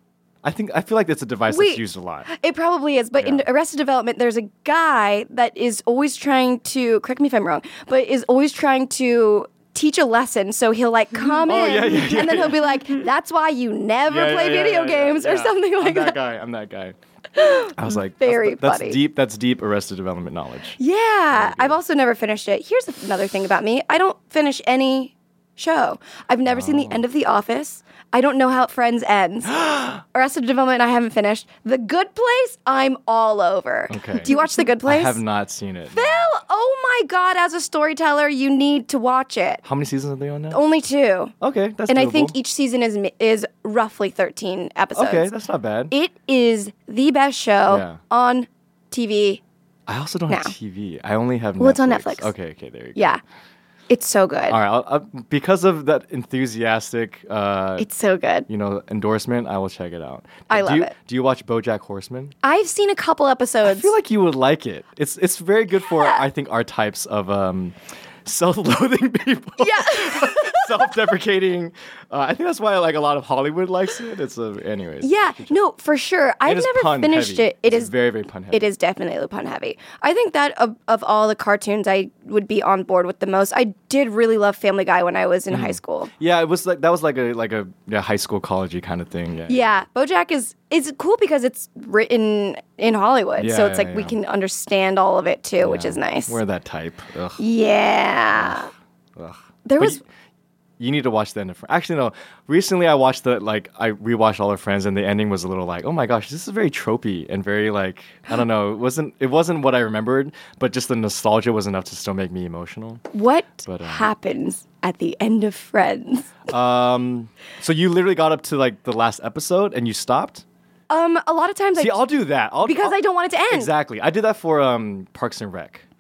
I think I feel like that's a device Wait. that's used a lot. It probably is, but in Yeah. Arrested Development, there's a guy that is always trying to, correct me if I'm wrong, but is always trying to teach a lesson. So he'll like come in Oh, yeah, yeah, yeah, and then he'll be like, that's why you never Yeah, play yeah, yeah, video yeah, yeah, games or yeah. something I'm like that. that. guy. I'm that guy. I was like, Very that's, that's funny. deep. That's deep Arrested Development knowledge. Yeah, I've also never finished it. Here's another thing about me I don't finish any show. I've never seen Oh. the end of The Office. I don't know how Friends ends. Arrested Development, I haven't finished. The Good Place, I'm all over. Okay. Do you watch The Good Place? I have not seen it. Bill, oh my God, as a storyteller, you need to watch it. How many seasons are they on now? Only two. okay, that's Oh. and I doable. think each season is mi- is roughly 13 episodes. okay, that's not bad. it is the best show Yeah. on TV. I also don't have No. TV. I only have. Well, Netflix. it's on Netflix. Okay, okay, there you go. Yeah. It's so good. All right, I'll, I'll, because of that enthusiastic, uh, It's so good. you know, endorsement, I will check it out. I do love you, it. Do you watch BoJack Horseman? I've seen a couple I episodes. feel like you would like it. It's it's very good for I think our types of um, self-loathing people. Yeah. self-deprecating. Uh, I think that's why like a lot of Hollywood likes it. It's a, anyways. yeah, no, for sure. I've It is never pun finished heavy. it. It it's is very very pun heavy. it is definitely pun heavy. I think that of, of all the cartoons I would be on board with the most. I did really love Family Guy when I was in Mm. high school. Yeah, it was like that was like a like a yeah, high school collegey kind of thing. Yeah. Yeah, BoJack is is cool because it's written in Hollywood, so Yeah, it's like yeah, we yeah. can understand all of it too, which is nice. We're that type. Ugh. yeah. There But was y- you need to watch the end of Friends. Actually, no. Recently, I watched the like I rewatched all of Friends, and the ending was a little like, oh my gosh, this is very tropey and very like I don't know. It wasn't it wasn't what I remembered, but just the nostalgia was enough to still make me emotional. what But, um, happens at the end of Friends. Um, so you literally got up to like the last episode and you stopped. Um, a lot of times See, I I'll do that I'll, because I'll- I don't want it to end. Exactly, I did that for um Parks and Rec.